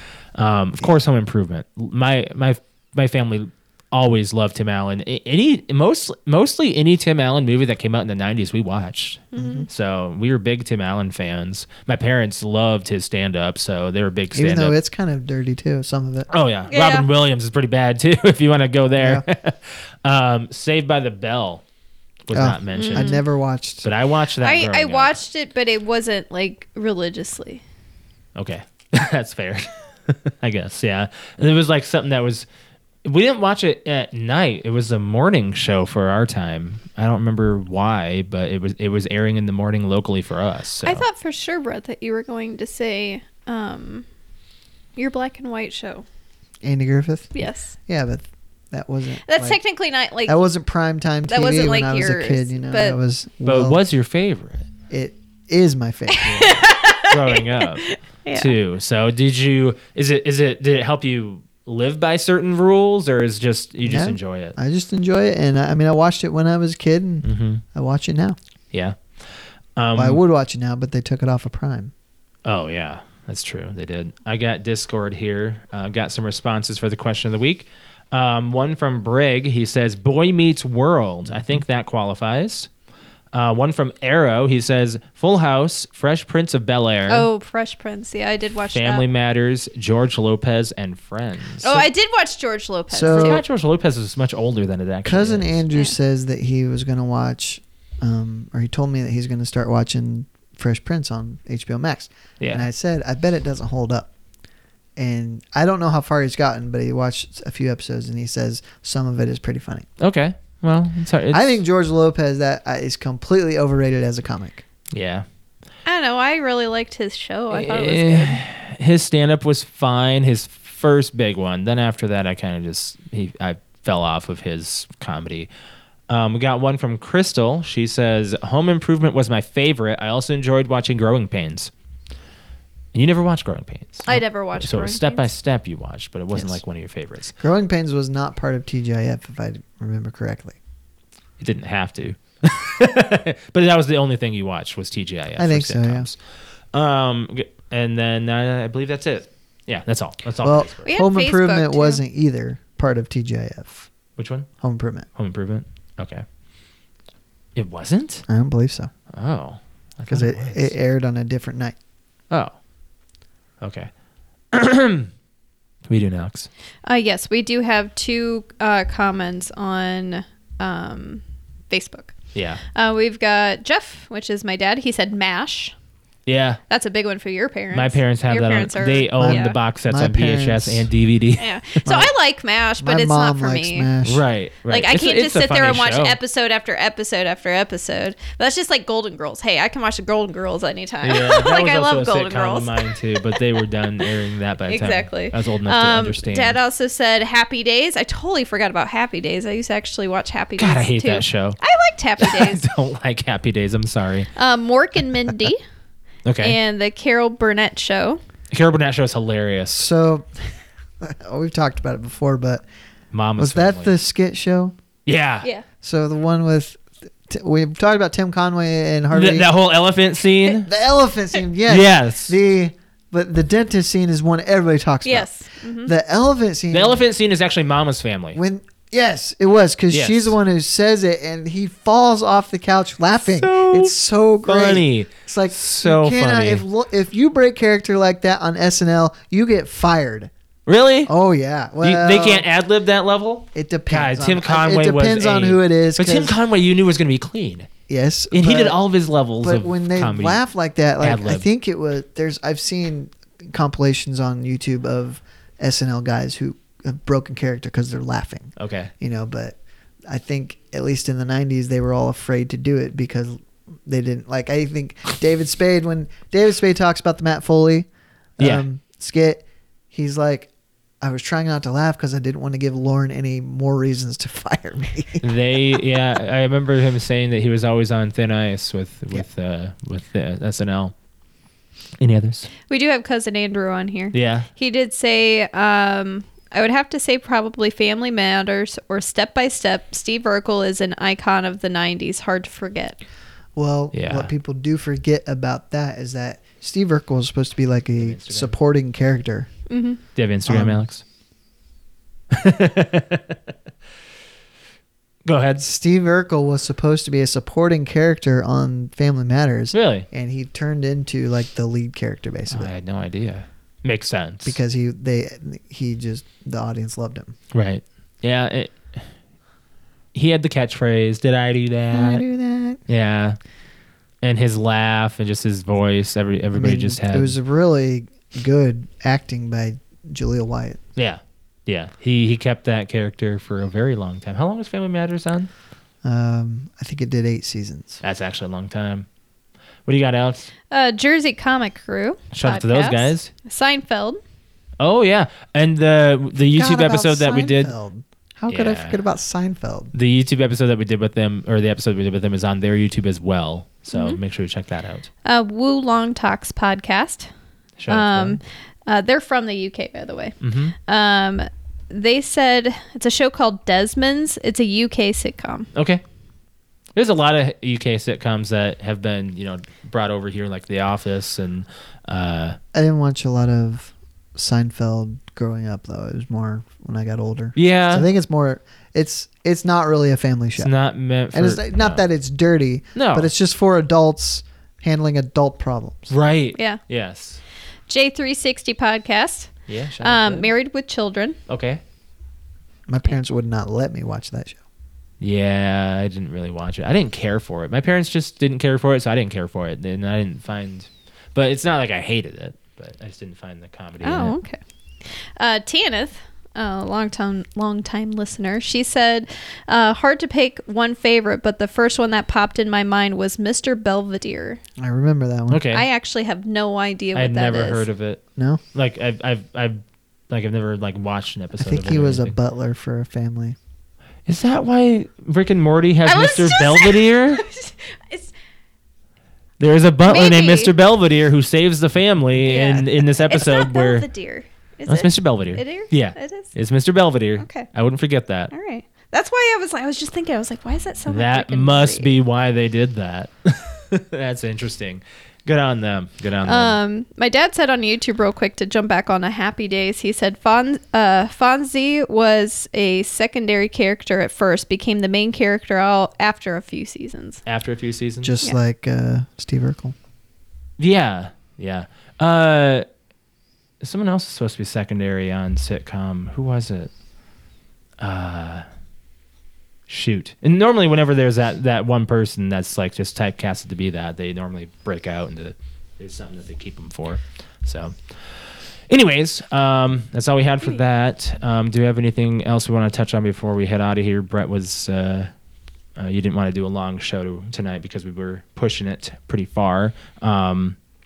um, of course, Home Improvement. My my my family always loved Tim Allen. A- Any most mostly any Tim Allen movie that came out in the '90s, we watched. So we were big Tim Allen fans. My parents loved his stand up, so they were big stand Even up. though it's kind of dirty too, some of it. Oh yeah. Yeah. Robin Williams is pretty bad too. If you want to go there, um, Saved by the Bell was Oh. not mentioned, I never watched. but I watched that. I, growing I up. watched it, but it wasn't like religiously. Okay, that's fair. I guess yeah. And it was like something that was. We didn't watch it at night. It was a morning show for our time. I don't remember why, but it was it was airing in the morning locally for us. So. I thought for sure, Brett, that you were going to say um, your black and white show. Andy Griffith. Yes, Yeah, but that wasn't. that's like, technically not like That wasn't prime time TV That wasn't when like I was yours, a kid. You know, but- that was. but well, it was your favorite it is my favorite. growing up Yeah. too. So did you? Is it is it did it help you live by certain rules or is just you just No. enjoy it? I just enjoy it, and I, I mean, I watched it when I was a kid, and Mhm. I watch it now. Yeah. Um, well, I would watch it now, but they took it off of Prime. Oh yeah, that's true. They did. I got Discord here. Uh, got some responses for the question of the week. Um, one from Brig. He says, "Boy meets World." I think that qualifies. Uh, one from Arrow. He says, "Full House," "Fresh Prince of Bel Air," oh Fresh Prince. Yeah, I did watch "Family That. Matters," "George Lopez," and "Friends." oh, I did watch George Lopez. So- I too. forgot George Lopez is much older than it actually. Uh, Cousin is. Andrew Yeah. says that he was going to watch, um, or he told me that he's going to start watching Fresh Prince on HBO Max. And Yeah. I said, I bet it doesn't hold up. And I don't know how far he's gotten, but he watched a few episodes, and he says some of it is pretty funny. okay. Well, it's, it's, I think George Lopez that uh, is completely overrated as a comic. Yeah. I don't know. I really liked his show. Oh, I thought it was Eh, good. His stand up was fine, his first big one. Then after that I kind of just he I fell off of his comedy. Um, we got one from Crystal. She says, Home Improvement was my favorite. I also enjoyed watching Growing Pains. And you never watched Growing Pains. I never watched. So it was Growing step by Pains. step you watched, but it wasn't Yes. like one of your favorites. Growing Pains was not part of TGIF, if I remember correctly. It didn't have to. but that was the only thing you watched was TGIF. I for think so, yeah. sitcoms. Um, g- and then uh, I believe that's it. Yeah, that's all. That's all. for Well, this one. We had Home Facebook, Improvement too. wasn't either part of TGIF. Which one? Home Improvement. Home Improvement. Okay. It wasn't. I don't believe so Oh, I because thought it, it aired on a different night. was. oh, okay. we do next. Uh, yes, we do have two uh, comments on um, Facebook. Yeah. Uh, we've got Jeff, which is my dad. He said MASH. Yeah. That's a big one for your parents. My parents have your that. Parents on, are, they own yeah. the box sets My on VHS parents- and DVD. Yeah. So I like MASH, but My it's mom not for likes me. Smash. Right. Right. Like I It's a- can't it's just a sit there funny and watch show. episode after episode after episode. That's just like Golden Girls. Hey, I can watch the Golden Girls anytime. Yeah, that like was I also love a Golden sitcom Girls. Of mine too, but they were done airing that by the time Exactly. I was old enough to Um, understand. Dad also said Happy Days. I totally forgot about Happy Days. I used to actually watch Happy Days. God, I hate too. that show. I liked Happy I Days. don't like Happy Days. I'm sorry. um, Mork and Mindy Okay. and the Carol Burnett show. Carol Burnett show is hilarious. So we've talked about it before, but Mama's was that Family. the skit show? Yeah. Yeah. So the one with t- we've talked about Tim Conway and Harvey. Th- that whole elephant scene. the elephant scene, yes. Yes. The but the dentist scene is one everybody talks Yes. Mm-hmm. about. The elephant scene. The elephant scene is actually Mama's Family. when yes, it was because Yes. she's the one who says it, and he falls off the couch laughing. So it's so great. funny. It's like So you cannot- funny. If lo- if you break character like that on SNL, you get fired. Really? Oh yeah. You- Well, they can't ad lib that level. It God, depends. Tim on, Conway It was depends on a- who it is. But Tim 'cause- Conway, you knew was going to be clean, yes, and he did but- all of his levels But of when they comedy. laugh like that, like I Ad-lib. think it was there's I've seen compilations on YouTube of SNL guys who have broken character because they're laughing. Okay. you know but i think at least in the 90s they were all afraid to do it because they didn't like i think david spade when david spade talks about the matt foley um, Yeah. skit he's like i was trying not to laugh because i didn't want to give lauren any more reasons to fire me they yeah i remember him saying that he was always on thin ice with with uh with uh, snl any others We do have cousin Andrew on here. yeah He did say, um, I would have to say probably Family Matters or Step by Step. Steve Urkel is an icon of the 90s. Hard to forget. well Yeah. what people do forget about that is that steve urkel is supposed to be like a Instagram. Mm-hmm. supporting character do you have instagram Um, alex Go ahead. Steve Urkel was supposed to be a supporting character on Family Matters, Really? and he turned into like the lead character Oh, I basically had no idea. Makes sense. because he they he just the audience loved him. right. Yeah. It, he had the catchphrase, "Did I do that?" I do that. Yeah. And his laugh and just his voice, every I everybody mean, just had. It was really good acting by Jaleel White. yeah, yeah. He he kept that character for a very long time. How long was Family Matters on? Um, I think it did eight seasons. That's actually a long time. What do you got, Alex? Uh, Jersey Comic Crew. Shout out to those podcast. guys. Seinfeld. Oh yeah, and the the YouTube God, about episode that we did, Seinfeld. How could I Yeah. forget about Seinfeld? the YouTube episode that we did with them, or the episode we did with them, is on their YouTube as well. So Mm-hmm. make sure you check that out. Uh, Woo Long Talks podcast. Shout out Um, uh, they're from the UK, by the way. to them. Mhm. Um, they said it's a show called Desmond's. It's a UK sitcom. Okay. There's a lot of UK sitcoms that have been, you know, brought over here, like The Office, and uh, I didn't watch a lot of Seinfeld growing up though. It was more when I got older. yeah, So I think it's more. It's it's not really a family show, it's not meant for. and it's not no. that it's dirty, No. but it's just for adults handling adult problems. right. Yeah. Yes. J360 podcast. Yeah. shout out to Um, them. Married with Children. okay. My parents would not let me watch that show. Yeah, I didn't really watch it. I didn't care for it. My parents just didn't care for it, so I didn't care for it, and I didn't find. But it's not like I hated it. But I just didn't find the comedy. in Oh, it. okay. Uh, Tanith, a long time, long time listener, she said, uh, "Hard to pick one favorite, but the first one that popped in my mind was Mr. Belvedere. I remember that one. Okay. I actually have no idea I what had that never is. heard of it. No, Like I've, I've, I've, like I've never like watched an I episode. think of it he or was a anything. butler for a family. Is that why Rick and Morty has I was Mr. just- Belvedere? It's- there is a butler named Maybe. Mr. Belvedere who saves the family Yeah. in, in this episode it's not where Belvedere. Is Oh, it's it? Mr. Belvedere. It is? Yeah. It is? It's Mr. Belvedere. Okay. I wouldn't forget that. All right. That's why I was like, I was just thinking, I was like, why is that so? that must be why they did that. That's interesting. Good on them. Good on them. Um, my dad said on YouTube real quick to jump back on a Happy Days. He said Fon- uh, Fonzie was a secondary character at first, became the main character all after a few seasons. After a few seasons. Just Yeah. like uh, Steve Urkel. Yeah, yeah. Uh, someone else is supposed to be secondary on sitcom. Who was it? Uh, shoot. And normally, whenever there's that that one person that's like just typecasted to be that, they normally break out into there's something that they keep them for. So. Anyways, um, that's all we had for that. Um, do we have anything else we want to touch on before we head out of here? Brett was, uh, uh, you didn't want to do a long show to, tonight because we were pushing it pretty far. Um,